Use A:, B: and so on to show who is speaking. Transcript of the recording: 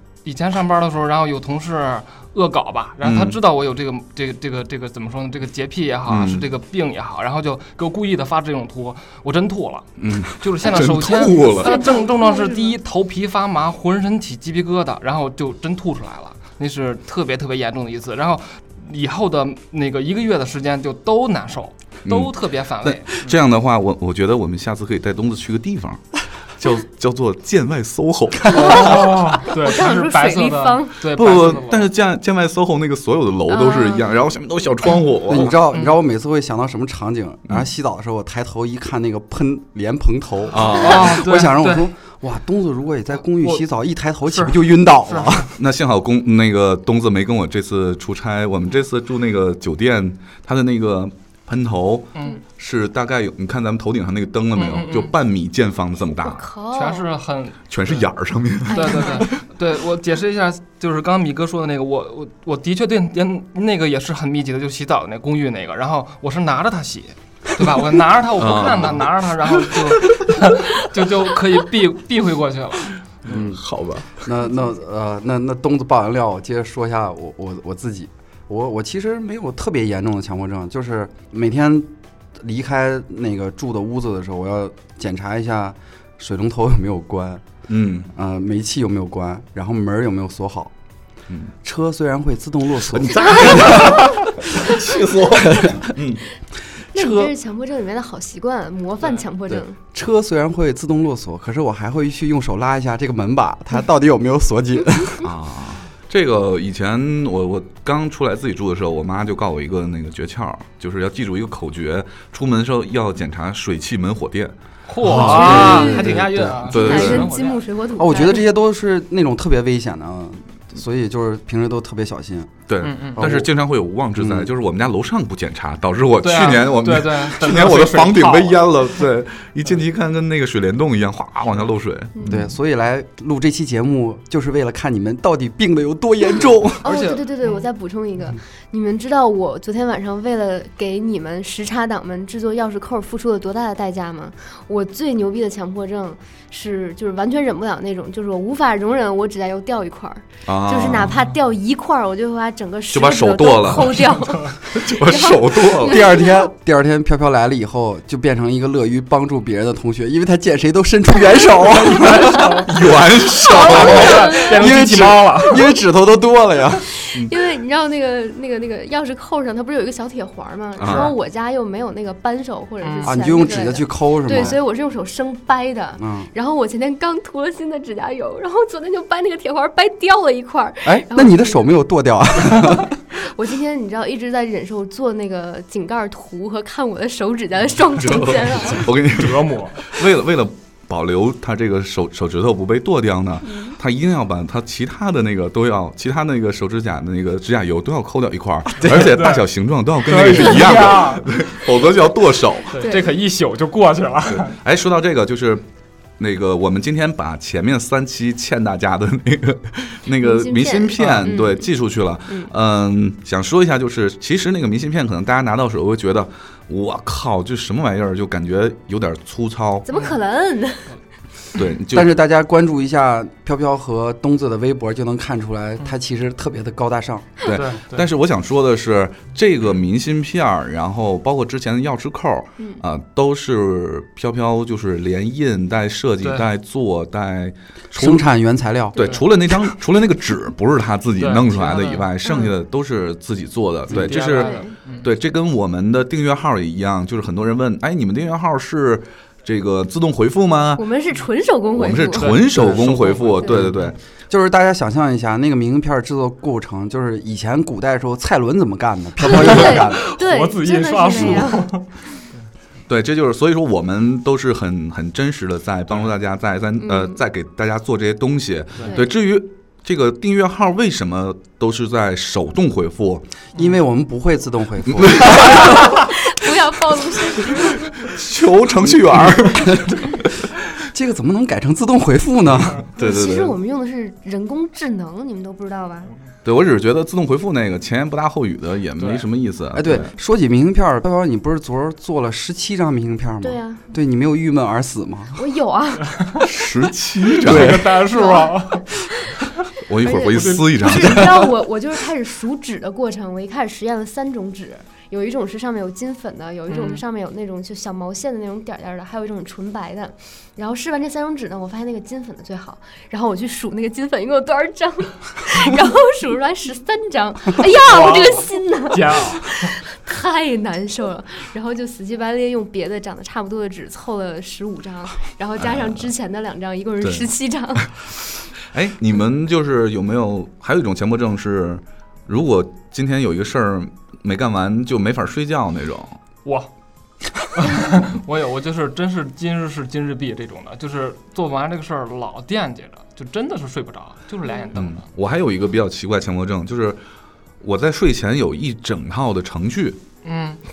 A: 以前上班的时候，然后有同事恶搞吧，然后他
B: 嗯
A: 知道我有这个、这个这个这个怎么说呢？这个洁癖也好啊，
B: 嗯
A: 是这个病也好，然后就给我故意的发这种图，我真吐了。
B: 嗯，
A: 就是现在
B: 真
A: 首先
B: 吐了
A: 呃症症状是第一头皮发麻，浑身起鸡皮疙瘩，然后就真吐出来了，那是特别特别严重的一次，然后。以后的那个一个月的时间就都难受，都特别反胃。
B: 这样的话，我我觉得我们下次可以带东子去个地方，叫叫做建外 SOHO。
A: 哦，对，它
C: 想
A: 是
C: 说
A: 白
C: 水
A: 色
C: 立
A: 的
C: 方，
A: 对，
B: 不
A: 白色
B: 不
A: 的楼，
B: 但是建建外 SOHO 那个所有的楼都是一样，然后下面都是小窗
D: 对你
B: 户
D: 知。道，你
A: 嗯
D: 知道我嗯每次会想到什么场景？然后洗澡的时候，我抬头一看那个喷莲蓬头
B: 啊，
A: 哦，对
D: 我想让我
A: 对
D: 说，哇，东子如果也在公寓
A: 我
D: 洗澡，一抬头岂不就晕倒了？
B: 那幸好公那个东子没跟我这次出差，我们这次住那个酒店，它的那个喷头
A: 嗯，
B: 是大概有，你看咱们头顶上那个灯了没
A: 嗯嗯
B: 有？
A: 嗯
B: 就半米见方这么大，
C: 靠，
A: 全是很
B: 全是眼儿上面。
A: 对对对，对我解释一下，就是刚刚米哥说的那个，我我我的确对嗯那个也是很密集的，就洗澡的那公寓那个，然后我是拿着它洗，对吧？我拿着它，我不看
B: 嗯
A: 它，拿着它，然后就 就就可以避避讳过去了。嗯
B: 好吧，
D: 那那呃，那那东子爆完料，我接着说一下我我我自己，我我其实没有特别严重的强迫症，就是每天离开那个住的屋子的时候，我要检查一下水龙头有没有关，
B: 嗯，
D: 呃，煤气有没有关，然后门儿有没有锁好。
B: 嗯
D: 车虽然会自动落锁，
B: 气死我了。
C: 那你
D: 车
C: 这是强迫症里面的好习惯，模范强迫症。
D: 车虽然会自动落锁，可是我还会去用手拉一下这个门把，它到底有没有锁紧。
B: 啊，这个以前我我刚出来自己住的时候，我妈就告我一个那个诀窍，就是要记住一个口诀，出门的时候要检查水气门火电。
A: 嚯、还挺押韵啊！
B: 对对
C: 男
B: 对
C: 人金木水火土。
D: 哦，我觉得这些都是那种特别危险的，啊，所以就是平时都特别小心。
B: 对，
A: 嗯嗯
B: 但是经常会有无妄之灾，
D: 嗯
B: 就是我们家楼上不检查，导致我去
A: 对啊
B: 年我们
A: 对对，
B: 去年我的房顶被淹
A: 淹。
B: 了，对，一进去一看跟那个水帘洞一样，哗往下漏水。
A: 嗯
C: 嗯
D: 对，所以来录这期节目，就是为了看你们到底病得有多严重。
C: 哦，
A: 而且
C: 对对对对，我再补充一个，你们知道我昨天晚上为了给你们时差党们制作钥匙扣付出了多大的代价吗？我最牛逼的强迫症是，就是完全忍不了那种，就是我无法容忍我指甲油掉一块儿，
B: 啊，
C: 就是 哪怕掉一块儿，我就会把整个
B: 就把手剁了
C: 抠 掉。
B: 就把手
A: 哦
B: 剁了。
D: 第二天，第二天飘飘来了以后，就变成一个乐于帮助别人的同学，因为他见谁都伸出 援手，
B: 元首，
A: 变成
D: 因为
A: 机器
D: 指
A: 猫了，
D: 因为指头都 多了呀。
B: 嗯
C: 因为你知道那个那个那个钥匙扣上它不是有一个小铁环儿吗？
B: 啊
C: 然后我家又没有那个扳手或者是
A: 嗯
D: 啊，
C: 钳
D: 你就用
C: 之
D: 指
C: 类
D: 甲
C: 的
D: 去抠是吗？
C: 对，所以我是用手生掰的。
D: 嗯，
C: 然后我前天刚涂了新的指甲油，然后昨天就掰那个铁环掰掉了一块儿。
D: 哎，那你的手没有剁掉啊？
C: 我今天你知道一直在忍受做那个井盖图和看我的手指甲的 双重煎熬。
B: 我跟你
A: 折磨。
B: 为了为了保留他这个手手指头不被剁掉呢，
C: 嗯
B: 他一定要把他其他的那个都要，其他那个手指甲的那个指甲油都要抠掉一块 儿，而且大小形状都要跟那个是一样
C: 啊
B: 的，否则就要剁手。
A: 啊对，这可一宿就过去了。
B: 哎，说到这个，就是那个我们今天把前面三期欠大家的那个那个明
C: 明
B: 信
C: 信片
B: 片
C: 嗯
B: 对寄出去了
C: 嗯。
B: 嗯，想说一下，就是其实那个明信片可能大家拿到手会觉得，我靠，这什么玩意儿，就感觉有点粗糙。
C: 怎么 可能？
B: 对，就
D: 但是大家关注一下飘飘和东子的微博，就能看出
A: 嗯
D: 来，他其实特别的高大上。
B: 对
A: 对，
B: 但是我想说的是，这个明信片儿，然后包括之前的钥匙扣儿，啊、
C: 嗯
B: 都是飘飘就是连印带设计
A: 对
B: 带做带，除
D: 生产原材料，
B: 对
A: 对
B: 除了那张除了那个纸不是他自己
A: 对
B: 弄出来的
A: 其他
B: 以
A: 的
B: 外，剩下的都是自己做的。对，这是
A: DIY 的嗯
B: 对，这跟我们的订阅号也一样，就是很多人问，哎，你们订阅号是这个自动回复吗？
C: 我们是纯手工
B: 我
C: 回
B: 们
C: 复
B: 是。纯手
A: 对
B: 工
A: 手
B: 回
A: 工
B: 复，
C: 复
B: 对对对，
D: 就是大家想象一下那个明信片制作过程，就是以前古代的时候蔡伦怎么干的，飘飘也怎么干的。
C: 对
A: 活，字
C: 真
A: 印
C: 的是
A: 刷术
C: 那样。
B: 对，这就是所以说我们都是很很真实的在帮助大家在在呃
C: 嗯
B: 在给大家做这些东西。对，
C: 对
B: 至于这个订阅号为什么都是在手动回复，嗯
D: 因为我们不会自动回复，
C: 不要暴露身份。
B: 求程序员儿。
D: 这个怎么能改成自动回复呢？
B: 对对嗯
C: 其
B: 对
C: 实，我们用的是人工智能，你们都不知道吧？
B: 对我只是觉得自动回复那个前言不搭后语的也没什么意思。啊
D: 哎，对，说起明信片儿，包包，你不是昨儿做了十七张明信片儿吗？
C: 对啊，
D: 对你没有郁闷而死吗？
C: 我 有啊，
B: 十七张，
A: 这个单数啊，
B: 我一会儿
D: 哎
B: 回去撕一张
C: 不。是，你知道我我就是开始数纸的过程，我一开始实验了三种纸，有一种是上面有金粉的，有一种
A: 嗯
C: 是上面有那种就小毛线的那种点儿点儿的，还有一种是纯白的。然后试完这三种纸呢，我发现那个金粉的最好，然后我去数那个金粉一共有多少 张，然后数出来十三张，哎呀，我这个心呐、
A: 煎熬。
C: 太难受了，然后就死乞白赖用别的长得差不多的纸凑了十五 张，然后加上之前的两张，一共是
B: 对
C: 十七张。
B: 哎，你们就是有没有还有一种强迫症是，如果今天有一个事儿没干完就没法睡觉那种？
A: 我， 我有，我就是真是今日事今日毕这种的，就是做完这个事儿老惦记着，就真的是睡不着，就是俩眼瞪
B: 嗯
A: 着。，
B: 我还有一个比较奇怪强迫症，就是我在睡前有一整套的程序，
A: 嗯，